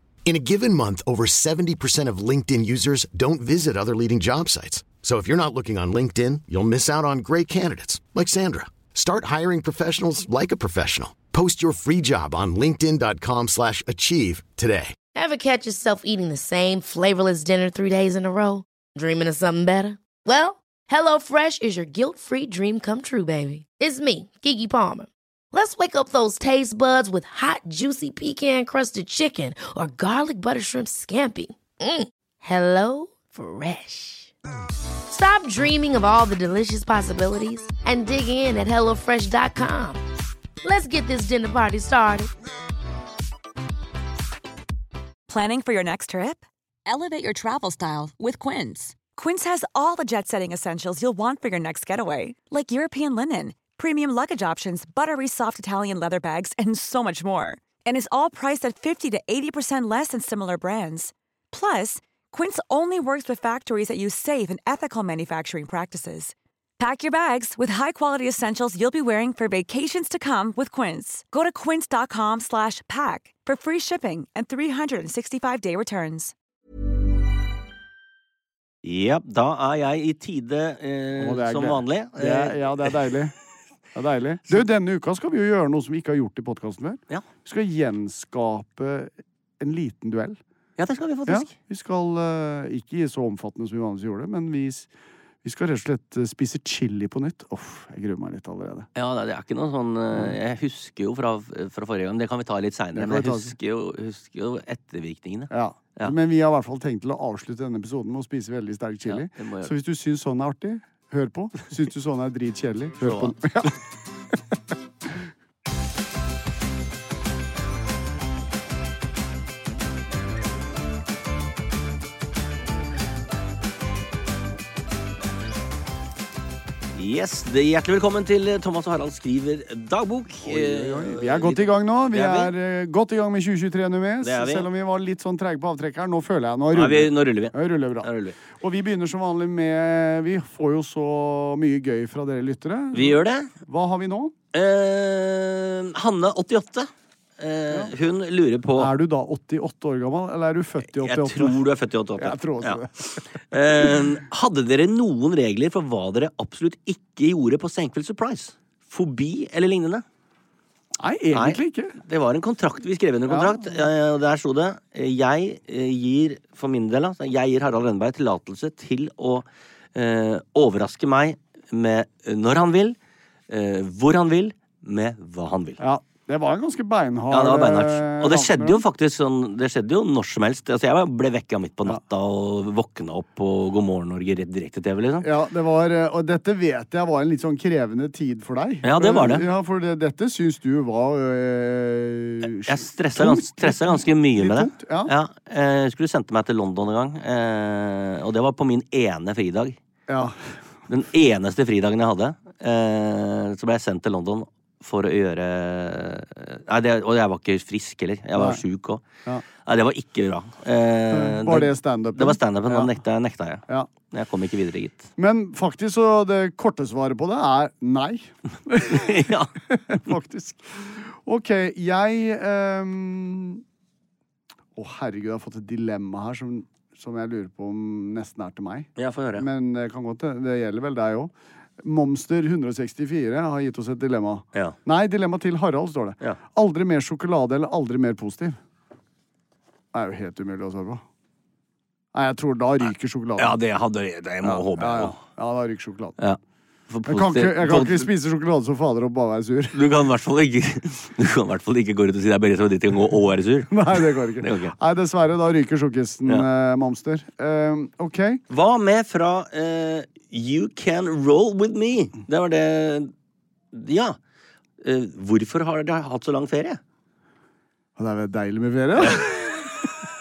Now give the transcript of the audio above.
In a given month, over 70% of LinkedIn users don't visit other leading job sites. So if you're not looking on LinkedIn, you'll miss out on great candidates like Sandra. Start hiring professionals like a professional. Post your free job on linkedin.com/achieve slash achieve today. Ever catch yourself eating the same flavorless dinner three days in a row? Dreaming of something better? Well, HelloFresh is your guilt free dream come true, baby. It's me, Gigi Palmer. Let's wake up those taste buds with hot, juicy pecan crusted chicken or garlic butter shrimp scampi. Mm. Hello Fresh. Stop dreaming of all the delicious possibilities and dig in at HelloFresh.com. Let's get this dinner party started. Planning for your next trip? Elevate your travel style with Quince. Quince has all the jet setting essentials you'll want for your next getaway, like European linen, premium luggage options, buttery soft Italian leather bags, and so much more. And is all priced at 50 to 80% less than similar brands. Plus, Quince only works with factories that use safe and ethical manufacturing practices. Pack your bags with high-quality essentials you'll be wearing for vacations to come with Quince. Go to quince.com slash pack for free shipping and 365-day returns. Ja, da er jeg i tide eh, Å, det er som gle- vanlig. Eh, Det er, ja, det er deilig. Det er deilig. Du, denne uka skal vi jo gjøre noe som vi ikke har gjort i podkasten før. Ja. Vi skal gjenskape en liten duell. ja, det skal vi Ja, faktisk. vi skal eh, ikke så omfattende som vi vanligvis gjorde, men vi, s- vi skal rett og slett eh, spise chili på nytt. Uff, jeg gruer meg litt allerede. Ja, det det er ikke noe sånn eh, Jeg husker jo fra, fra forrige gang, det kan vi ta litt seinere, Det kan men vi jeg ta husker jo, husker jo ettervirkningene. Ja. Ja. Men vi har i hvert fall tenkt til å avslutte denne episoden med å spise veldig sterk chili. Ja, det må jeg gjøre. så hvis du syns sånn er artig, hør på. Syns du sånn er dritkjedelig, hør på den. Ja. Yes, det er Hjertelig velkommen til eh, Thomas og Harald skriver dagbok. Eh, Vi er godt i gang nå. Vi Det er er eh, godt i gang med 2023 NUMES. Det er vi. Selv om vi var litt sånn trege på avtrekkeren. Nå føler jeg nå Nå, er vi, ruller nå ruller vi. Ja, det ruller bra. Nå ruller vi. Og vi begynner som vanlig med Vi får jo så mye gøy fra dere lyttere. Vi gjør det. Hva har vi nå? Eh, Hanne, 88, eh, hun lurer på Er du da 88 år gammel, eller er du født i 88? Jeg tror du er født i 88. Jeg tror også Eh, hadde dere noen regler for hva dere absolutt ikke gjorde på Senkveld Surprise? Fobi eller lignende? Nei, egentlig ikke. Det var en kontrakt vi skrev under kontrakt, eh, og der sto det eh, Jeg eh, gir, for min del, altså, jeg gir Harald Rønneberg tillatelse til å eh, overraske meg med når han vil, eh, hvor han vil, med hva han vil. Ja, det var en ganske beinhard Ja, det var beinhardt. eh, Og det avtale. skjedde jo faktisk sånn Det skjedde jo når som helst. Altså, jeg ble vekka midt på natta og våkna opp på God morgen Norge rett- direkte-TV, liksom. Ja, det var, eh, og dette vet jeg var en litt sånn krevende tid for deg. Ja, det var det. Ja, For det, dette syns du var øh, Jeg stressa ganske, stressa ganske mye Litt med det. tungt, ja. Ja, eh, skulle sendte meg til London en gang, eh, og det var på min ene fridag. Ja. Den eneste fridagen jeg hadde. Eh, så ble jeg sendt til London for å gjøre Nei, det, Og jeg var ikke frisk heller. Jeg var Nei. sjuk òg. Ja. Nei, det var ikke bra. Eh, Var det standupen? Det var standupen. Ja. Da nekta, nekta jeg. ja. Jeg kom ikke videre, gitt. Men faktisk, så det korte svaret på det er nei. ja. Faktisk. OK, jeg ehm, Å, herregud, jeg har fått et dilemma her som, som jeg lurer på om nesten er til meg. Jeg får høre. Men det kan godt hende. Det gjelder vel deg òg. Momster 164 har gitt oss et dilemma. Ja. Nei, dilemma til Harald, står det. Ja. Aldri mer sjokolade eller aldri mer positiv. Det er jo helt umulig å svare på. Nei, jeg tror da ryker sjokoladen. ja, det hadde det må jeg håpe ja, jeg ja. ja da ryker sjokoladen. Ja. For Jeg kan, ikke, positiv- jeg kan ikke positiv- spise sjokolade som fader og bare være sur. Du kan i hvert fall ikke Du kan i hvert fall ikke gå rundt og si det er bare som ditt kan gå og være sur. Nei, det går ikke. Det går ikke. Nei, dessverre. Da ryker sjokkisen, Ja. eh, Mamster. Eh, OK. Hva med fra eh, You Can Roll With Me? Det var det Ja. Eh, hvorfor har dere hatt så lang ferie? Ja, Det er vel deilig med ferie?